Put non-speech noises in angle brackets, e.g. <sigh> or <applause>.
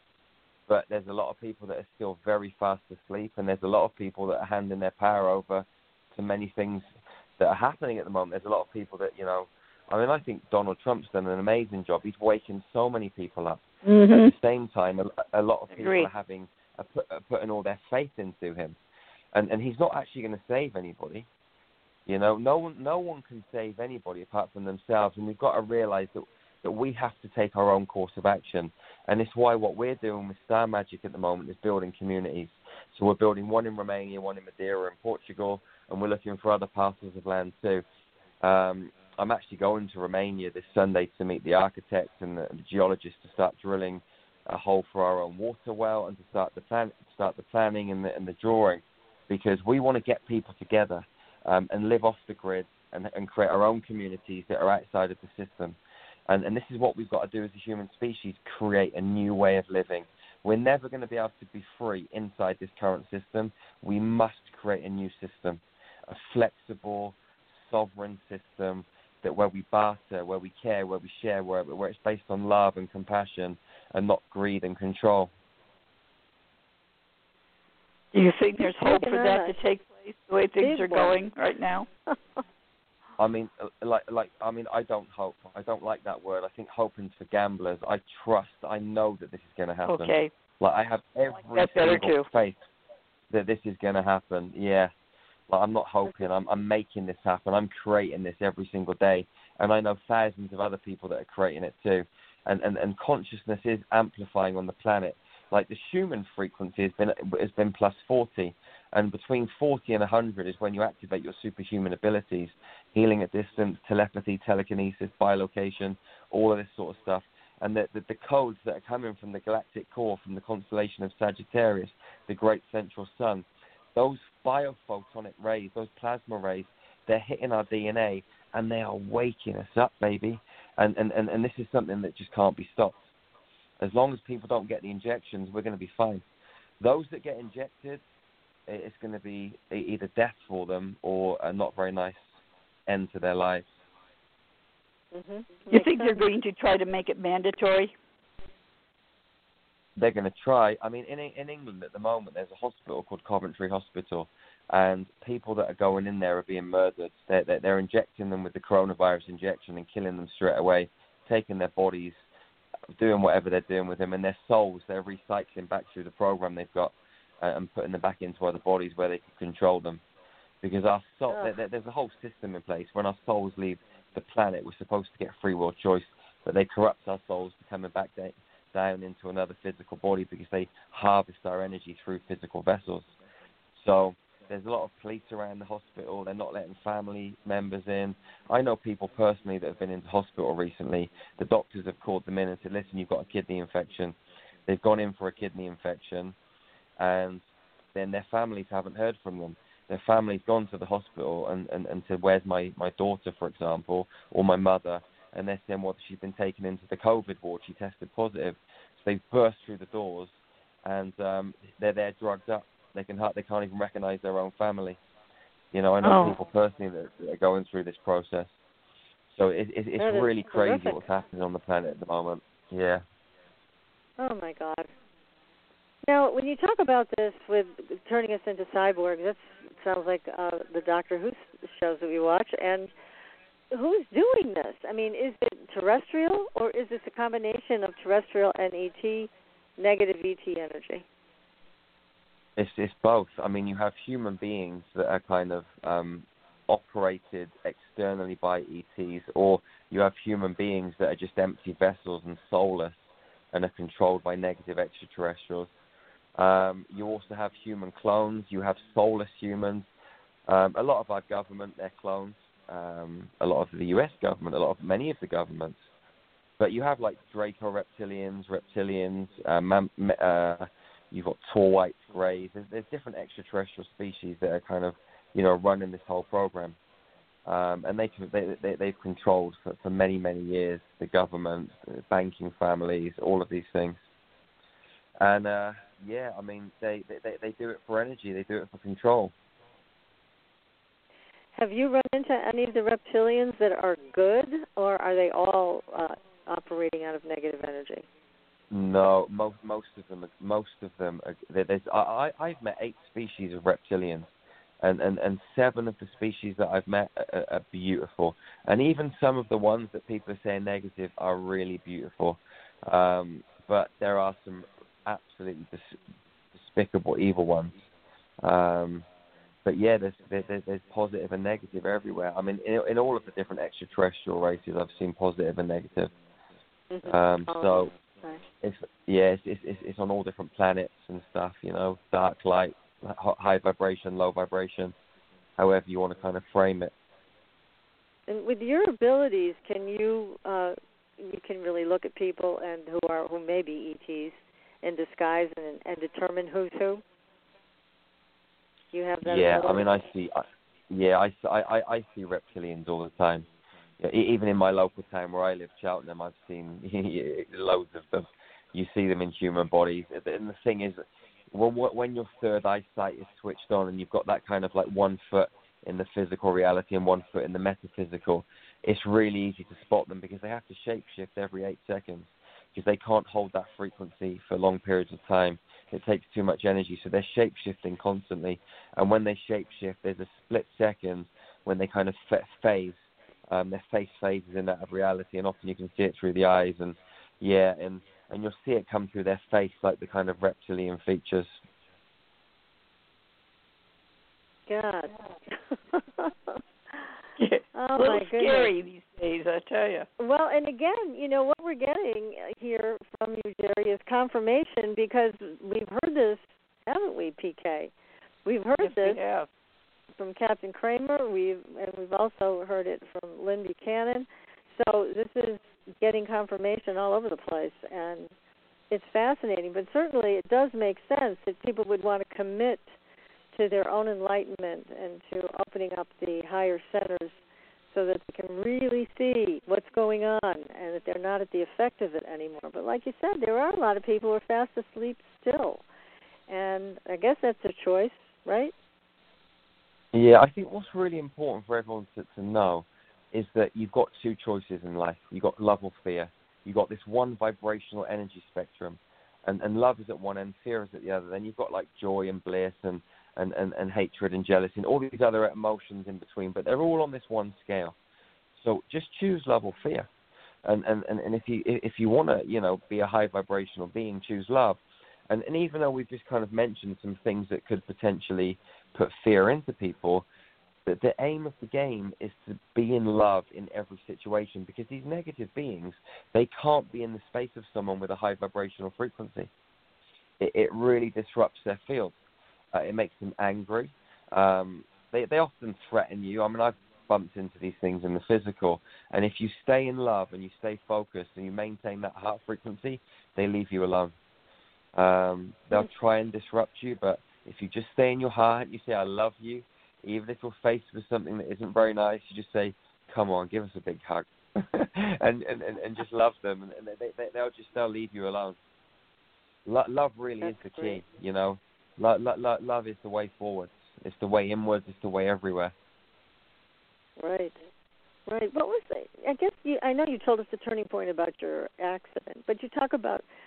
but there's a lot of people that are still very fast asleep, and there's a lot of people that are handing their power over to many things that are happening at the moment. There's a lot of people that you know. I mean, I think Donald Trump's done an amazing job. He's waking so many people up. Mm-hmm. At the same time, a, a lot of people Agreed. are having are, put, are putting all their faith into him, and and he's not actually going to save anybody. You know, no one no one can save anybody apart from themselves, and we've got to realise that that we have to take our own course of action. And it's why what we're doing with Star Magic at the moment is building communities. So we're building one in Romania, one in Madeira, and Portugal, and we're looking for other parcels of land too. Um, I'm actually going to Romania this Sunday to meet the architect and the, the geologist to start drilling a hole for our own water well and to start the plan, start the planning and the, and the drawing, because we want to get people together um, and live off the grid and, and create our own communities that are outside of the system. And, and this is what we've got to do as a human species create a new way of living. We're never going to be able to be free inside this current system. We must create a new system, a flexible, sovereign system that where we barter, where we care, where we share, where, where it's based on love and compassion and not greed and control. Do you think there's hope for that to take place the way things are going right now? <laughs> I mean, uh, like, like, I mean, I don't hope. I don't like that word. I think hoping's for gamblers. I trust. I know that this is going to happen. Okay. Like, I have every that better single too. faith that this is going to happen. Yeah. Like, I'm not hoping. I'm, I'm making this happen. I'm creating this every single day, and I know thousands of other people that are creating it too. And and and consciousness is amplifying on the planet. Like the Schumann frequency has been has been plus 40, and between 40 and 100 is when you activate your superhuman abilities, healing at distance, telepathy, telekinesis, bilocation, all of this sort of stuff. And the, the, codes that are coming from the galactic core, from the constellation of Sagittarius, the great central sun, those biophotonic rays, those plasma rays, they're hitting our DNA and they are waking us up, baby. And, and, and, and this is something that just can't be stopped. As long as people don't get the injections, we're going to be fine. Those that get injected, it's going to be either death for them or uh, not very nice end to their lives. hmm You think they're going to try to make it mandatory? they're going to try. I mean, in in England at the moment, there's a hospital called Coventry Hospital, and people that are going in there are being murdered. They're they're, they're injecting them with the coronavirus injection and killing them straight away, taking their bodies, doing whatever they're doing with them, and their souls they're recycling back through the program they've got uh, and putting them back into other bodies where they can control them. Because our soul, there, there- there's a whole system in place. When our souls leave the planet, we're supposed to get free will choice, but they corrupt our souls to coming back da- down into another physical body because they harvest our energy through physical vessels. So there's a lot of police around the hospital. They're not letting family members in. I know people personally that have been into hospital recently. The doctors have called them in and said, "Listen, you've got a kidney infection." They've gone in for a kidney infection, and then their families haven't heard from them. Their family's gone to the hospital and, and, and said, Where's my, my daughter, for example, or my mother? And they're saying, Well, she's been taken into the COVID ward. She tested positive. So they burst through the doors and um, they're there drugged up. They can they can't even recognize their own family. You know, I know oh. people personally that, that are going through this process. So it, it, it's really crazy horrific. what's happening on the planet at the moment. Yeah. Oh my God. Now, when you talk about this with turning us into cyborgs, that sounds like uh, the Doctor Who shows that we watch. And who's doing this? I mean, is it terrestrial or is this a combination of terrestrial and ET, negative ET energy? It's it's both. I mean, you have human beings that are kind of um, operated externally by ETs, or you have human beings that are just empty vessels and soulless and are controlled by negative extraterrestrials. Um, you also have human clones. You have soulless humans. Um, a lot of our government, they're clones. Um, a lot of the U.S. government, a lot of many of the governments. But you have like Draco reptilians, reptilians. Uh, mam- uh, you've got tall white greys. There's, there's different extraterrestrial species that are kind of, you know, running this whole program. Um, and they, they, they they've controlled for, for many many years the government, the banking families, all of these things. And uh, yeah, I mean they, they they do it for energy. They do it for control. Have you run into any of the reptilians that are good, or are they all uh, operating out of negative energy? No, most most of them most of them are, there's I I've met eight species of reptilians, and and and seven of the species that I've met are, are beautiful, and even some of the ones that people are saying negative are really beautiful, um, but there are some absolutely despicable evil ones. Um, but yeah, there's, there's there's positive and negative everywhere. I mean, in, in all of the different extraterrestrial races, I've seen positive and negative. Mm-hmm. Um, oh, so it's yeah, it's, it's it's on all different planets and stuff. You know, dark, light, high vibration, low vibration, however you want to kind of frame it. And with your abilities, can you uh, you can really look at people and who are who may be ETs in disguise and and determine who's who. You have that. Yeah? I mean, I see. I, yeah, I, I I see reptilians all the time. Yeah, even in my local town where I live, Cheltenham, I've seen <laughs> loads of them. You see them in human bodies, and the thing is, when when your third eyesight is switched on and you've got that kind of like one foot in the physical reality and one foot in the metaphysical, it's really easy to spot them because they have to shapeshift every eight seconds because they can't hold that frequency for long periods of time. It takes too much energy, so they're shapeshifting constantly. And when they shapeshift, there's a split second when they kind of phase. Um, their face phases in that of reality, and often you can see it through the eyes. And yeah, and and you'll see it come through their face, like the kind of reptilian features. God. Yeah, <laughs> Oh a little my goodness. scary these days, I tell you. Well, and again, you know what we're getting here from you, Jerry, is confirmation because we've heard this, haven't we, PK? We've heard Yes, this we have. from Captain Kramer. We've and we've also heard it from Lyn Buchanan. So this is getting confirmation all over the place, and it's fascinating. But certainly, it does make sense that people would want to commit to their own enlightenment and to opening up the higher centers so that they can really see what's going on and that they're not at the effect of it anymore. But like you said, there are a lot of people who are fast asleep still. And I guess that's a choice, right? Yeah, I think what's really important for everyone to, to know is that you've got two choices in life. You've got love or fear. You've got this one vibrational energy spectrum, and, and love is at one end, fear is at the other. Then you've got like joy and bliss and, and, and, and hatred and jealousy and all these other emotions in between, but they're all on this one scale. So just choose love or fear. And, and, and, and if you if you want to you know be a high vibrational being, choose love. And, and even though we've just kind of mentioned some things that could potentially put fear into people, that the aim of the game is to be in love in every situation because these negative beings, they can't be in the space of someone with a high vibrational frequency. It, it really disrupts their field. Uh, it makes them angry. Um, they, they often threaten you. I mean, I've bumped into these things in the physical, and if you stay in love and you stay focused and you maintain that heart frequency, they leave you alone. Um, they'll try and disrupt you, but if you just stay in your heart, you say, I love you, even if you're faced with something that isn't very nice, you just say, "Come on, give us a big hug," <laughs> and, and and and just love them, and they, they they'll just they'll leave you alone. Lo- love really That's is the great. key, you know. Lo- lo- lo- love is the way forward. It's the way inwards. It's the way everywhere. Right. Right. What was I guess you I know you told us the turning point about your accident, but you talk about